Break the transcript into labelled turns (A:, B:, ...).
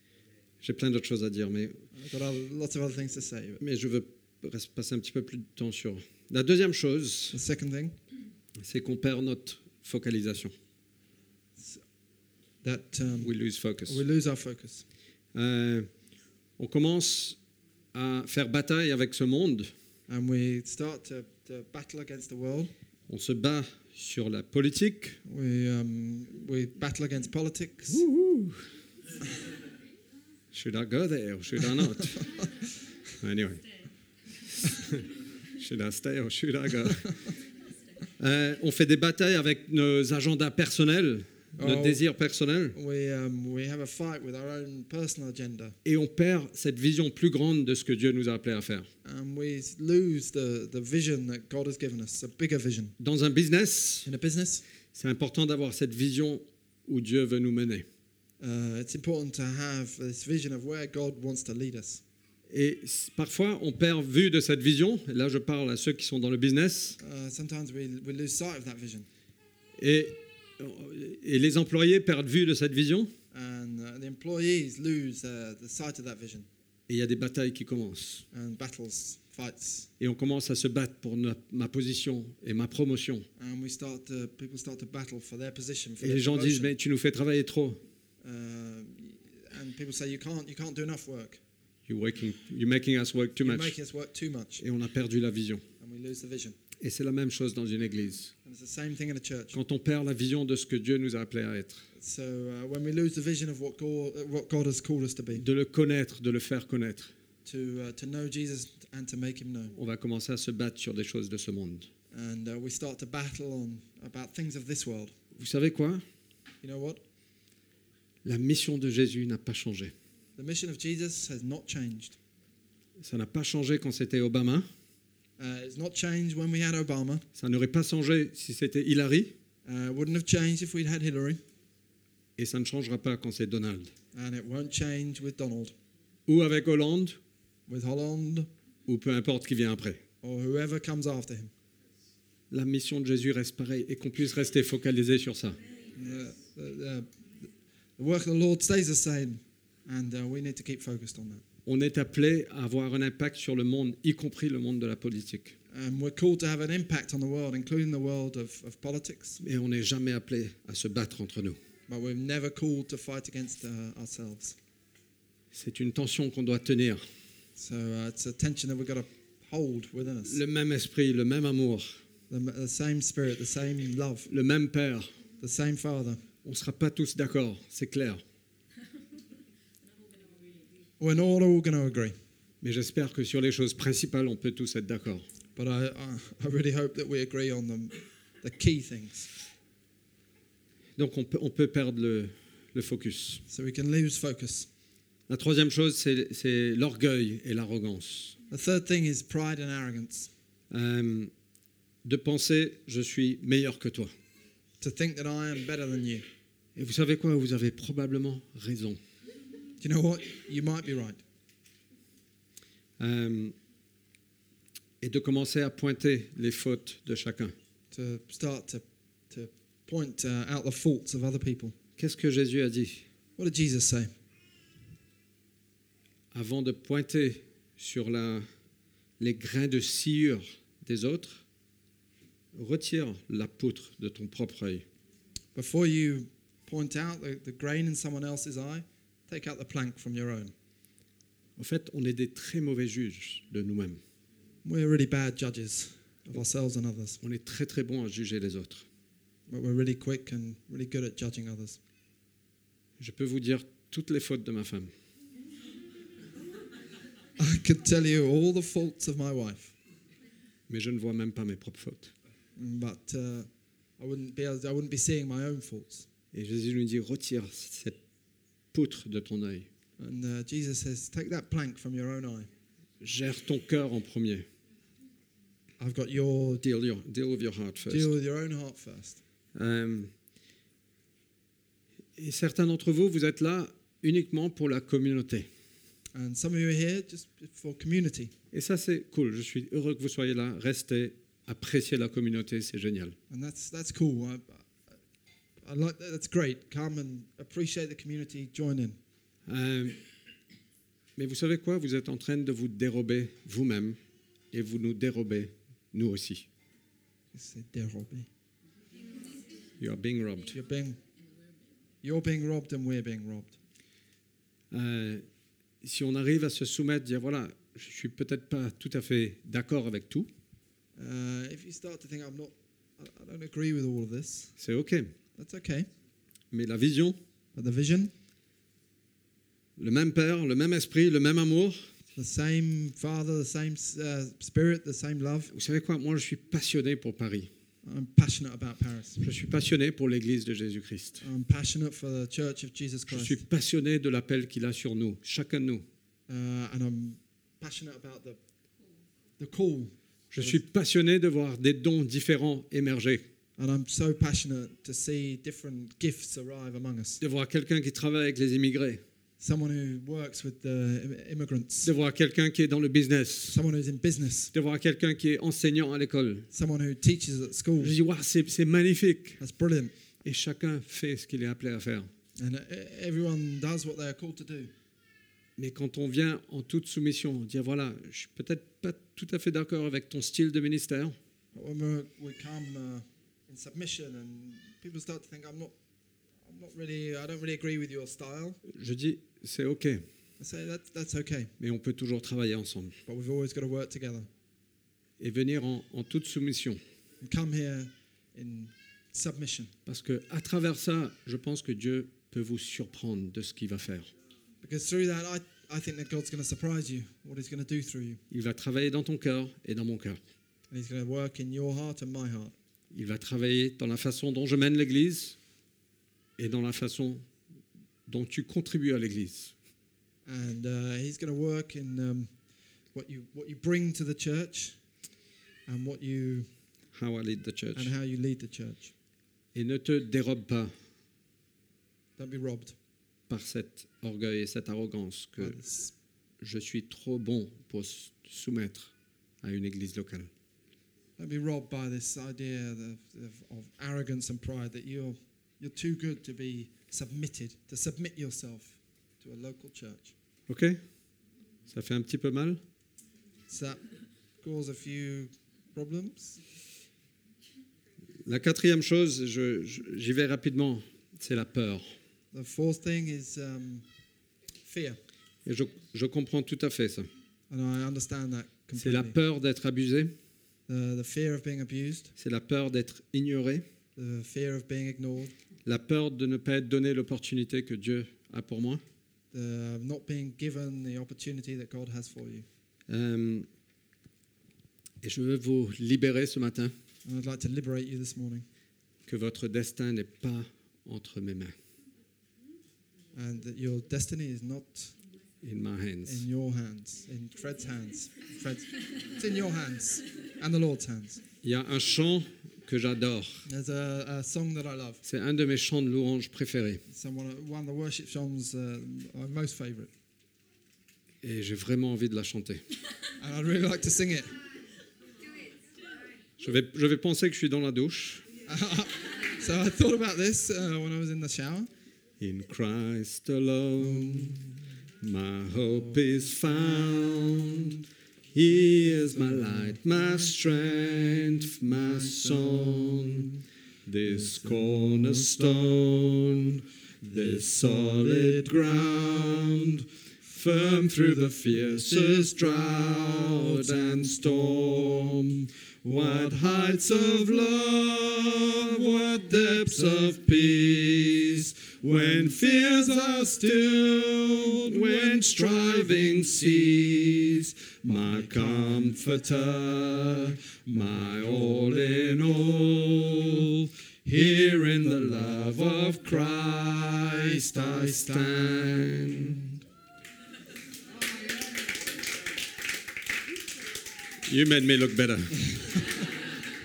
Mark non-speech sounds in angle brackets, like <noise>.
A: J'ai plein d'autres choses à dire, mais,
B: I've got other, lots of other things to say. But
A: mais je veux res- passer un petit peu plus de temps sur. La deuxième chose,
B: the second thing,
A: c'est qu'on perd notre focalisation.
B: that um,
A: We lose focus.
B: we lose our focus.
A: Euh, on commence à faire bataille avec ce monde.
B: And we start to, to battle against the world.
A: On se bat sur la politique.
B: We, um, we battle against politics.
A: Woohoo. <laughs> should I go there or should I
B: <laughs>
A: not? anyway. <laughs> should I stay or should I
B: <laughs>
A: go? Euh, on fait des batailles avec nos agendas personnels, nos
B: Oh.
A: désirs personnels,
B: We, um, we have a fight with our own personal agenda.
A: et on perd cette vision plus grande de ce que Dieu nous a appelé à faire.
B: And we lose the, the vision that God has given us, a bigger vision.
A: Dans un business,
B: In a business,
A: c'est important d'avoir cette vision où Dieu veut nous mener.
B: uh, it's important to have this vision of where God wants to lead us.
A: Et s- parfois, on perd vue de cette vision. Et là, je parle à ceux qui sont dans le business.
B: Uh, sometimes we, we lose sight of that vision.
A: Et, euh, et les employés perdent vue de cette vision.
B: And uh, the employees lose uh, the sight of that vision.
A: Et il y a des batailles qui commencent.
B: And um, battles, fights.
A: Et on commence à se battre pour no- ma position et ma promotion.
B: and we start to, people start to battle for their position for
A: Et
B: their
A: les gens disent,
B: promotion.
A: mais tu nous fais travailler trop.
B: Uh, and people say you can't you can't do enough work
A: You're, working- you're making us work too
B: you're
A: much.
B: making us work too much
A: Et on a perdu la vision.
B: and we lose the vision
A: Et c'est la même chose dans une église.
B: and it's the same thing in a church
A: Quand on perd la vision de ce que Dieu nous a appelés à être,
B: so uh, when we lose the vision of what God uh, what God has called us to be
A: de le connaître, de le faire connaître,
B: to uh, to know Jesus and to make him known
A: on va commencer à se battre sur des choses de ce monde.
B: and uh, we start to battle on about things of this world
A: Vous savez quoi
B: you know what
A: La mission de Jésus n'a pas changé.
B: the mission of Jesus has not changed
A: Ça n'a pas changé quand c'était Obama.
B: uh, it's not changed when we had Obama
A: Ça n'aurait pas changé si c'était Hillary.
B: uh, it wouldn't have changed if we'd had Hillary
A: Et ça ne changera pas quand c'est Donald.
B: and it won't change with Donald
A: Ou avec Hollande,
B: with Holland
A: ou peu importe qui vient après.
B: or whoever comes after him.
A: La mission de Jésus reste pareille et qu'on puisse rester focalisé sur ça.
B: The, the, the- Uh, the work of the Lord stays the same, and uh, we need to keep focused on that.
A: On est appelé à avoir un impact sur le monde, y compris le monde de la politique.
B: And Um, we're called to have an impact on the world, including the world of, of politics,
A: Mais on n'est jamais appelé à se battre entre nous.
B: but we're never called to fight against uh, ourselves.
A: C'est une tension qu'on doit tenir.
B: So uh, it's a tension that we've got to hold within us.
A: Le même esprit, le même amour,
B: the, the same Spirit, the same love,
A: le même Père.
B: the same Father.
A: On ne sera pas tous d'accord, c'est clair.
B: We're not all going to agree,
A: Mais j'espère que sur les choses principales, on peut tous être d'accord.
B: but I, I, I really hope that we agree on the, the key things
A: Donc on peut, on peut perdre le, le focus.
B: so we can lose focus.
A: La troisième chose, c'est c'est l'orgueil et l'arrogance.
B: The third thing is pride and arrogance
A: Euh, de penser, je suis meilleur que toi.
B: to think that I am better than you.
A: Et vous savez quoi Vous avez probablement raison.
B: Do you know what? You might be right.
A: Euh, et de commencer à pointer les fautes de chacun.
B: To start to, to point uh, out the faults of other people.
A: Qu'est-ce que Jésus a dit
B: What did Jesus say?
A: Avant de pointer sur la, les grains de sciure des autres, retire la poutre de ton propre œil.
B: Before you point out the, the grain in someone else's eye, take out the plank from your own.
A: En fait, on est des très mauvais juges de nous-mêmes.
B: We're really bad judges of ourselves and others,
A: On est très très bons à juger les autres.
B: but we're really quick and really good at judging others. <laughs>
A: Je peux vous dire toutes les fautes de ma femme.
B: I could tell you all the faults of my wife,
A: mais je ne vois même pas mes propres fautes.
B: but uh, I wouldn't be able, I wouldn't be seeing my own faults.
A: Et Jésus nous dit, retire cette poutre de ton œil.
B: And uh, Jesus says, take that plank from your own eye.
A: Gère ton cœur en premier.
B: I've got your
A: Deal, your- deal with your heart first.
B: deal with your own heart first.
A: Euh, et certains d'entre vous, vous êtes là uniquement pour la communauté.
B: And some of you are here just for community,
A: Et ça, c'est cool. Je suis heureux que vous soyez là. Restez, appréciez la communauté, c'est génial.
B: and that's that's cool. I, I- I like that. That's great. Come and appreciate the community. Join in.
A: Euh, mais vous savez quoi Vous êtes en train de vous dérober vous-même et vous nous dérobez, nous aussi.
B: It's a dear hobby.
A: You are being robbed.
B: You're being, you're being robbed, and we're being robbed.
A: Euh, si on arrive à se soumettre, dire voilà, je suis peut-être pas tout à fait d'accord avec tout,
B: Uh, if you start to think I'm not, I, I don't agree with all of this.
A: c'est ok.
B: That's okay.
A: Mais la vision,
B: But the vision,
A: le même Père, le même esprit, le même amour.
B: the same Father, the same uh, Spirit, the same love.
A: Vous savez quoi Moi, je suis passionné pour Paris.
B: I'm passionate about Paris.
A: Je suis passionné pour l'Église de Jésus-Christ.
B: I'm passionate for the Church of Jesus
A: Je
B: Christ.
A: suis passionné de l'appel qu'il a sur nous, chacun de nous.
B: uh, and I'm passionate about the the call.
A: Je suis passionné de voir des dons différents émerger,
B: And I'm so passionate to see different gifts arrive among us.
A: de voir quelqu'un qui travaille avec les immigrés,
B: Someone who works with the im- immigrants,
A: de voir quelqu'un qui est dans le business,
B: someone who's in business,
A: de voir quelqu'un qui est enseignant à l'école.
B: someone who teaches at school.
A: Je dis, waouh, c'est c'est magnifique.
B: That's brilliant.
A: Et chacun fait ce qu'il est appelé à faire.
B: And uh, everyone does what they are called to do.
A: Mais quand on vient en toute soumission, dire voilà, je suis peut-être pas tout à fait d'accord avec ton style de ministère,
B: But when we're, we come uh, in submission, and people start to think, "I'm not, I'm not really, I don't really agree with your style,"
A: je dis c'est ok,
B: I say that's that's okay.
A: mais on peut toujours travailler ensemble
B: But we've always got to work together.
A: et venir en, en toute soumission.
B: And come here in submission.
A: Parce que à travers ça, je pense que Dieu peut vous surprendre de ce qu'il va faire.
B: Because through that, I, I think that God's going to surprise you, what He's going to do through you.
A: Il va travailler dans ton cœur et dans mon cœur.
B: And He's going to work in your heart and my heart.
A: Il va travailler dans la façon dont je mène l'Église et dans la façon dont tu contribues à l'Église.
B: And uh, He's going to work in um, what, you, what you bring to the church and what you
A: How I lead the church.
B: and how you lead the church.
A: Et ne te dérobe pas
B: Don't be robbed
A: par cet orgueil et cette arrogance
B: by
A: que
B: this,
A: je suis trop bon pour s- soumettre à une église locale.
B: don't be robbed by this idea of, of, of arrogance and pride that you're, you're too good to be submitted, to submit yourself to a local church.
A: Ok Ça fait un petit peu mal
B: Does that cause a few problems?
A: La quatrième chose, je- je- j'y vais rapidement, c'est la peur.
B: The fourth thing is um, fear,
A: Et je, je comprends tout à fait ça.
B: and I understand that
A: C'est la
B: completely.
A: peur d'être abusé,
B: the, the fear of being abused,
A: C'est la peur d'être ignoré,
B: the fear of being ignored,
A: la peur de ne pas être donné l'opportunité que Dieu a pour moi.
B: the um, not being given the opportunity that God has for you.
A: Euh, et je veux vous libérer ce matin
B: And I'd like to liberate you this morning,
A: que votre destin n'est pas entre mes mains,
B: and that your destiny is not
A: in my hands.
B: in your hands, in Fred's hands. Fred, it's in your hands and the Lord's hands.
A: Il y a un chant que j'adore.
B: There's a, a song that I love.
A: C'est un de mes chants de louange préférés.
B: It's one of, one of the worship songs uh, my most favourite,
A: Et j'ai vraiment envie de la chanter.
B: and I'd really like to sing it.
A: Je vais, je vais penser que je suis dans la douche.
B: so I thought about this uh, when I was in the shower.
A: In Christ alone, my hope is found. He is my light, my strength, my song. This cornerstone, this solid ground, firm through the fiercest drought and storm. What heights of love, what depths of peace, when fears are stilled, when striving cease, my comforter, my all in all. Here in the love of Christ I stand. You made me look better.